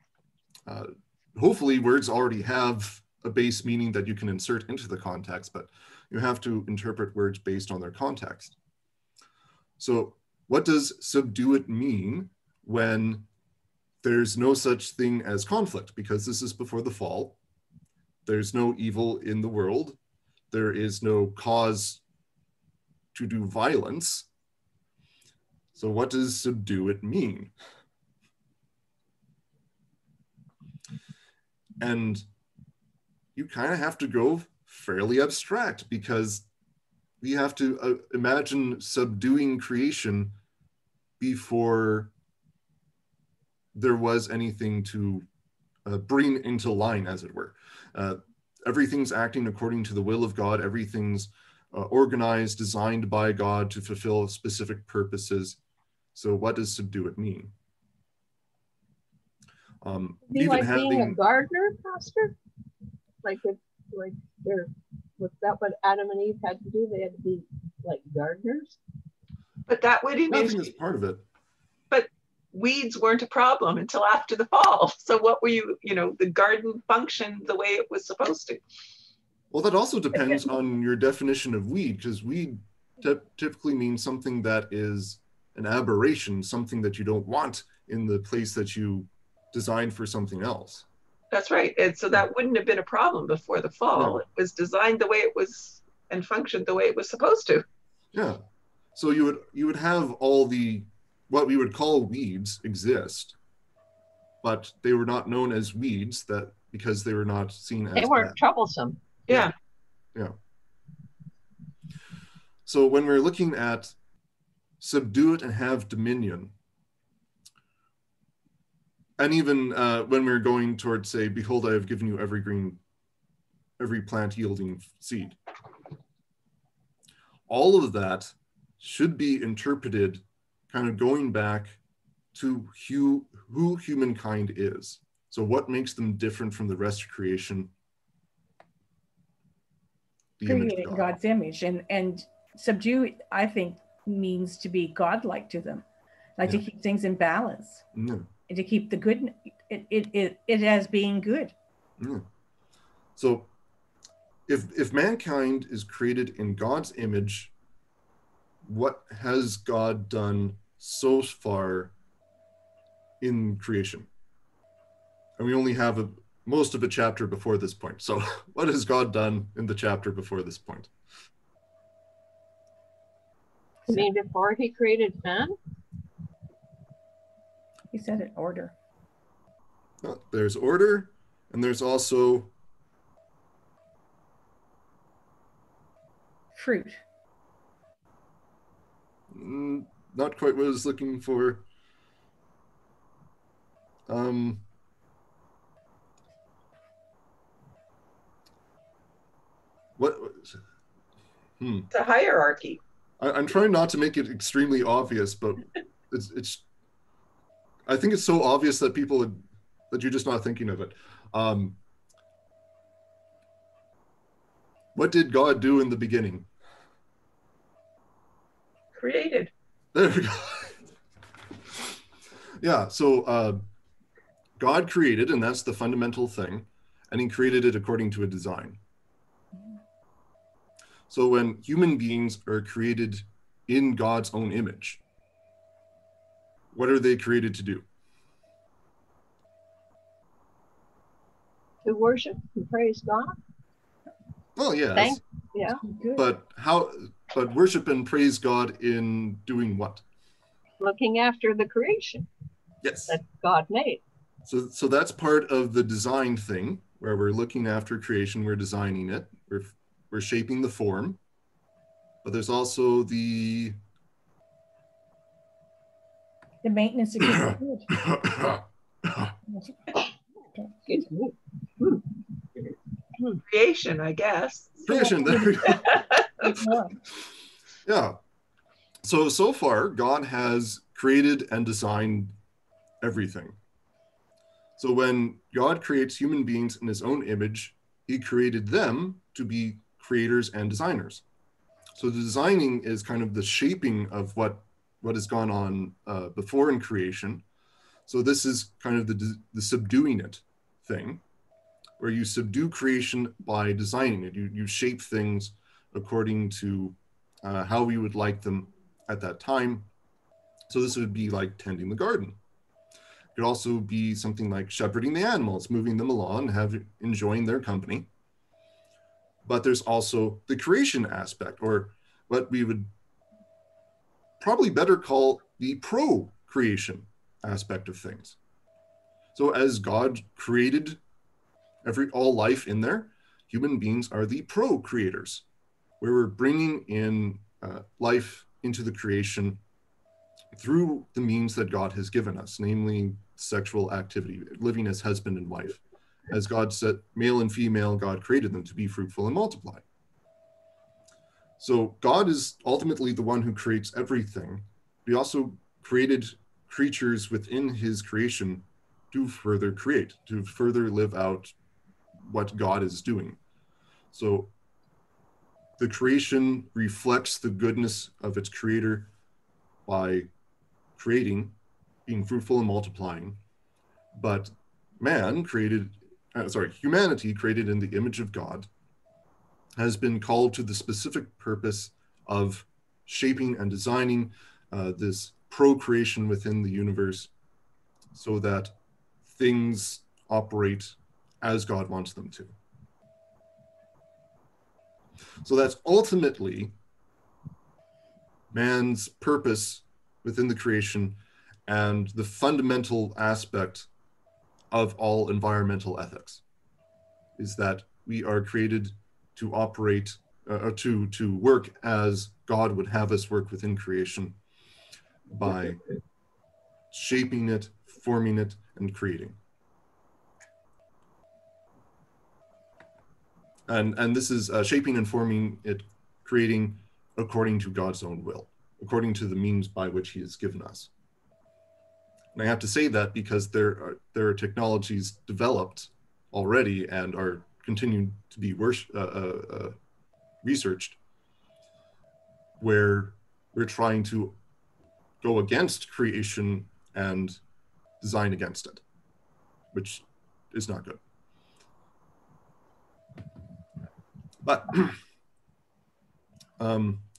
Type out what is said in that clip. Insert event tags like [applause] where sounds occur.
Uh, hopefully, words already have a base meaning that you can insert into the context, but you have to interpret words based on their context. So, what does subdue it mean when there's no such thing as conflict? Because this is before the fall. There's no evil in the world. There is no cause to do violence. So, what does subdue it mean? And you kind of have to go fairly abstract because we have to uh, imagine subduing creation before there was anything to uh, bring into line, as it were. Uh, everything's acting according to the will of God, everything's uh, organized, designed by God to fulfill specific purposes. So, what does subdue it mean? Um, Be like being a gardener, Pastor? Like if like they're was that what Adam and Eve had to do? They had to be like gardeners? But that would nothing mean is part of it. Weeds weren't a problem until after the fall. [laughs] So what were you, you know, the garden functioned the way it was supposed to. Well, that also depends on your definition of weed, because weed ty- typically means something that is an aberration, something that you don't want in the place that you designed for something else. That's right. And so that wouldn't have been a problem before the fall. No. It was designed the way it was and functioned the way it was supposed to. Yeah. So you would you would have all the what we would call weeds exist, but they were not known as weeds that because they were not seen as They weren't bad. troublesome. Yeah. Yeah. So when we're looking at subdue it and have dominion, and even uh, when we're going towards say, behold, I have given you every green, every plant yielding seed. All of that should be interpreted kind of going back to who, who humankind is. So what makes them different from the rest of creation? The image of created in God. God's image and and subdue I think means to be godlike to them like to keep things in balance No. and to keep the good it it it, it as being good Yeah. So if if mankind is created in God's image, what has God done so far in creation? And we only have a most of a chapter before this point. So [laughs] what has God done in the chapter before this point? I mean, before he created man, he said it order Well, there's order and there's also fruit mm, not quite what I was looking for. Um, what? Hmm. It's a hierarchy. I, I'm trying not to make it extremely obvious, but [laughs] it's it's. I think it's so obvious that people would, that you're just not thinking of it. Um, what did God do in the beginning? Created. There we go. [laughs] yeah, so uh, God created, and that's the fundamental thing, and He created it according to a design. So when human beings are created in God's own image, what are they created to do? to worship and praise God. Well, yes, Thank- Yeah, but how? But worship and praise God in doing what? looking after the creation Yes. that God made. So, so that's part of the design thing where we're looking after creation, we're designing it, we're, we're shaping the form. But there's also the the maintenance of [coughs] good [coughs] Excuse me. Hmm. Creation, I guess. creation. There we go. [laughs] Yeah. So, so far, God has created and designed everything. So, when God creates human beings in his own image, he created them to be creators and designers. So, the designing is kind of the shaping of what, what has gone on uh, before in creation. So, this is kind of the, the subduing it thing, where you subdue creation by designing it. You, you shape things according to uh, how we would like them at that time. So this would be like tending the garden. It could also be something like shepherding the animals, moving them along, have enjoying their company. But there's also the creation aspect, or what we would probably better call the pro-creation aspect of things. So as God created every all life in there, human beings are the pro-creators where we're bringing in uh, life into the creation through the means that God has given us, namely sexual activity, living as husband and wife. As God said, male and female, God created them to be fruitful and multiply. So God is ultimately the one who creates everything. He also created creatures within his creation to further create, to further live out what God is doing. So the creation reflects the goodness of its creator by creating, being fruitful and multiplying. But man created, uh, sorry, humanity created in the image of God has been called to the specific purpose of shaping and designing uh, this procreation within the universe so that things operate as God wants them to. So that's ultimately man's purpose within the creation and the fundamental aspect of all environmental ethics is that we are created to operate uh, to to work as God would have us work within creation by shaping it, forming it, and creating. And and this is uh, shaping and forming it, creating according to God's own will, according to the means by which He has given us. And I have to say that because there are there are technologies developed already and are continuing to be uh, uh, uh researched where we're trying to go against creation and design against it, which is not good. But [clears throat] um,